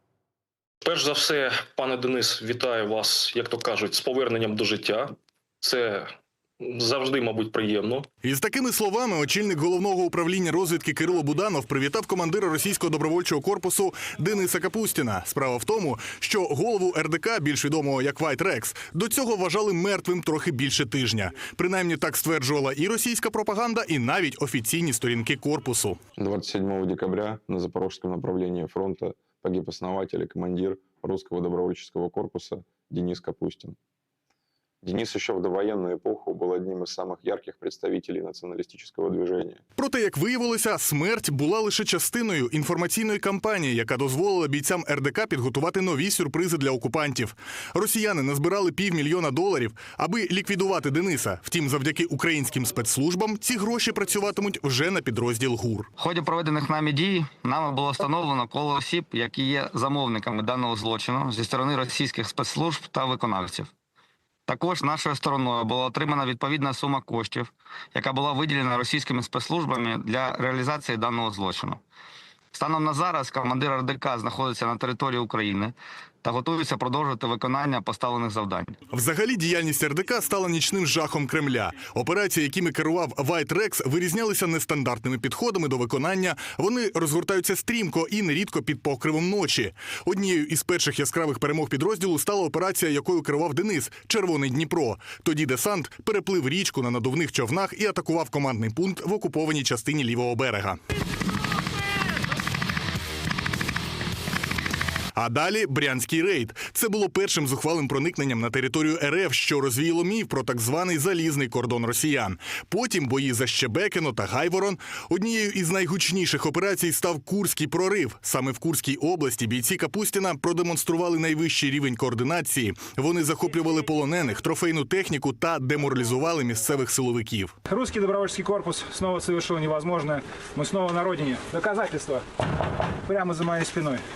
Перш за все, пане Денис, вітаю вас, як то кажуть, з поверненням до життя. Це завжди, мабуть, приємно. Із такими словами очільник головного управління розвідки Кирило Буданов привітав командира російського добровольчого корпусу Дениса Капустіна. Справа в тому, що голову РДК, більш відомого як White Rex, до цього вважали мертвим трохи більше тижня. Принаймні так стверджувала і російська пропаганда, і навіть офіційні сторінки корпусу. 27 декабря на запорожском направлении фронта погиб основатель и командир русского добровольческого корпуса Денис Капустин. Денис еще в довоенную эпоху был одним из самых ярких представителей націоналістичного движення. Проте, як виявилося, смерть була лише частиною інформаційної кампанії, яка дозволила бійцям РДК підготувати нові сюрпризи для окупантів. Росіяни назбирали півмільйона доларів, аби ліквідувати Дениса. Втім, завдяки українським спецслужбам ці гроші працюватимуть вже на підрозділ ГУР. В Ході проведених нами дій нами було встановлено коло осіб, які є замовниками даного злочину зі сторони російських спецслужб та виконавців. Також нашою стороною була отримана відповідна сума коштів, яка була виділена російськими спецслужбами для реалізації даного злочину. Станом на зараз командир РДК знаходиться на території України та готується продовжувати виконання поставлених завдань. Взагалі, діяльність РДК стала нічним жахом Кремля. Операції, якими керував White Rex, вирізнялися нестандартними підходами до виконання. Вони розгортаються стрімко і нерідко під покривом ночі. Однією із перших яскравих перемог підрозділу стала операція, якою керував Денис Червоний Дніпро. Тоді десант переплив річку на надувних човнах і атакував командний пункт в окупованій частині лівого берега. А далі брянський рейд. Це було першим зухвалим проникненням на територію РФ, що розвіяло міф про так званий залізний кордон росіян. Потім бої за Щебекино та Гайворон. Однією із найгучніших операцій став Курський прорив. Саме в Курській області бійці Капустіна продемонстрували найвищий рівень координації. Вони захоплювали полонених, трофейну техніку та деморалізували місцевих силовиків. Русский добровольческий корпус снова совершил невозможное. Мы снова на родине. Доказательства прямо за моей спиной.